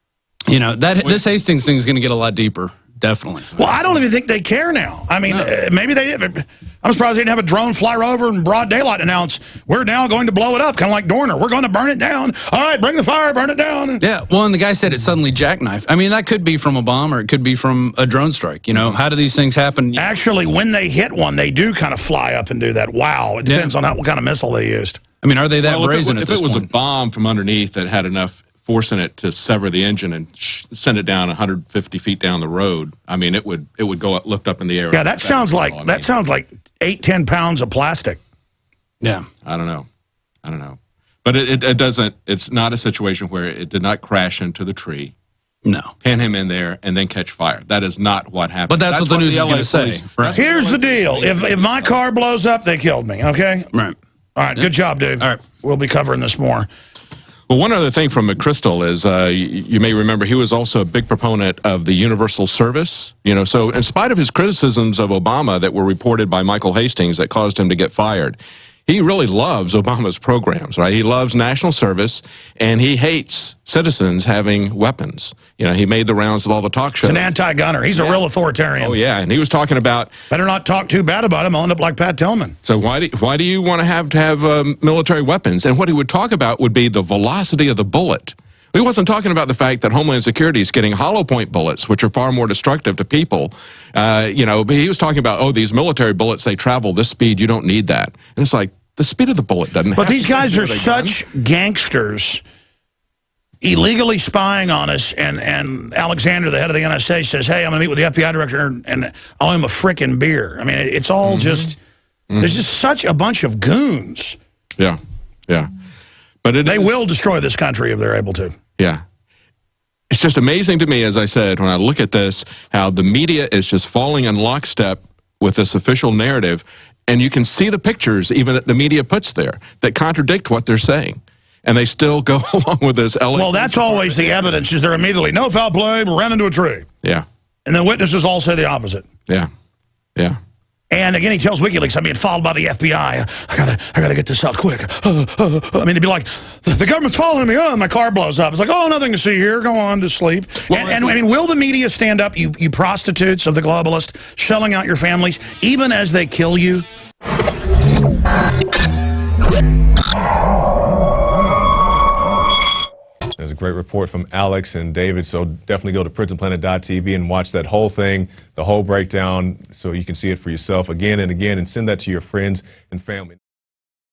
You know that this Hastings thing is going to get a lot deeper. Definitely. Well, I don't even think they care now. I mean, uh, maybe they. didn't. I'm surprised they didn't have a drone fly over in broad daylight and announce we're now going to blow it up, kind of like Dorner. We're going to burn it down. All right, bring the fire, burn it down. Yeah. Well, and the guy said it suddenly jackknifed. I mean, that could be from a bomb or it could be from a drone strike. You know, how do these things happen? Actually, when they hit one, they do kind of fly up and do that. Wow, it Yeah. depends on how, what kind of missile they used. I mean, are they that Well, brazen if it, if this it was point? a bomb from underneath that had enough force in it to sever the engine and sh- send it down 150 feet down the road, I mean, it would it would go up, lift up in the air. Yeah, that sounds like I mean, that sounds like eight, ten pounds of plastic. yeah. I don't know, I don't know, but it, it, it doesn't. It's not a situation where it did not crash into the tree, No. pin him in there, and then catch fire. That is not what happened. But that's what the news is LA gonna say, right? Here's the deal: if if my car blows up, they killed me. Okay. Right. All right. Good job, dude. All right. We'll be covering this more. Well, one other thing from McChrystal is uh, you, you may remember he was also a big proponent of the universal service. You know, so in spite of his criticisms of Obama that were reported by Michael Hastings that caused him to get fired, he really loves Obama's programs, right? He loves national service and he hates citizens having weapons. You know, he made the rounds of all the talk shows. He's an anti-gunner. He's a real authoritarian. oh yeah, and he was talking about Better not talk too bad about him. I'll end up like Pat Tillman. so why do why do you want to have to have um, military weapons? And what he would talk about would be the velocity of the bullet. He wasn't talking about the fact that Homeland Security is getting hollow point bullets, which are far more destructive to people. Uh, you know, but he was talking about oh, these military bullets they travel this speed. You don't need that. And it's like the speed of the bullet doesn't. But these guys are a gun. such gangsters, illegally spying on us. And, and Alexander, the head of the NSA, says, hey, I'm going to meet with the FBI director and I'll owe him a frickin' beer. I mean, it's all Mm-hmm. just, there's just such a bunch of goons. Yeah, yeah. But they is- will destroy this country if they're able to. Yeah. It's just amazing to me, as I said, when I look at this, how the media is just falling in lockstep with this official narrative. And you can see the pictures, even that the media puts there, that contradict what they're saying. And they still go along with this. LA Well, that's always the evidence. Is they're immediately no foul play, ran into a tree, Yeah. and then witnesses all say the opposite. Yeah. Yeah. And again, he tells WikiLeaks, I'm being followed by the FBI. I gotta, I gotta get this out quick. Uh, uh, uh. I mean, it'd be like, the government's following me. Oh, my car blows up. It's like, oh, nothing to see here. Go on to sleep. and, and I mean, will the media stand up, you, you prostitutes of the globalist, shelling out your families, even as they kill you? Great report from Alex and David, so definitely go to prisonplanet.tv and watch that whole thing, the whole breakdown, so you can see it for yourself again and again and send that to your friends and family.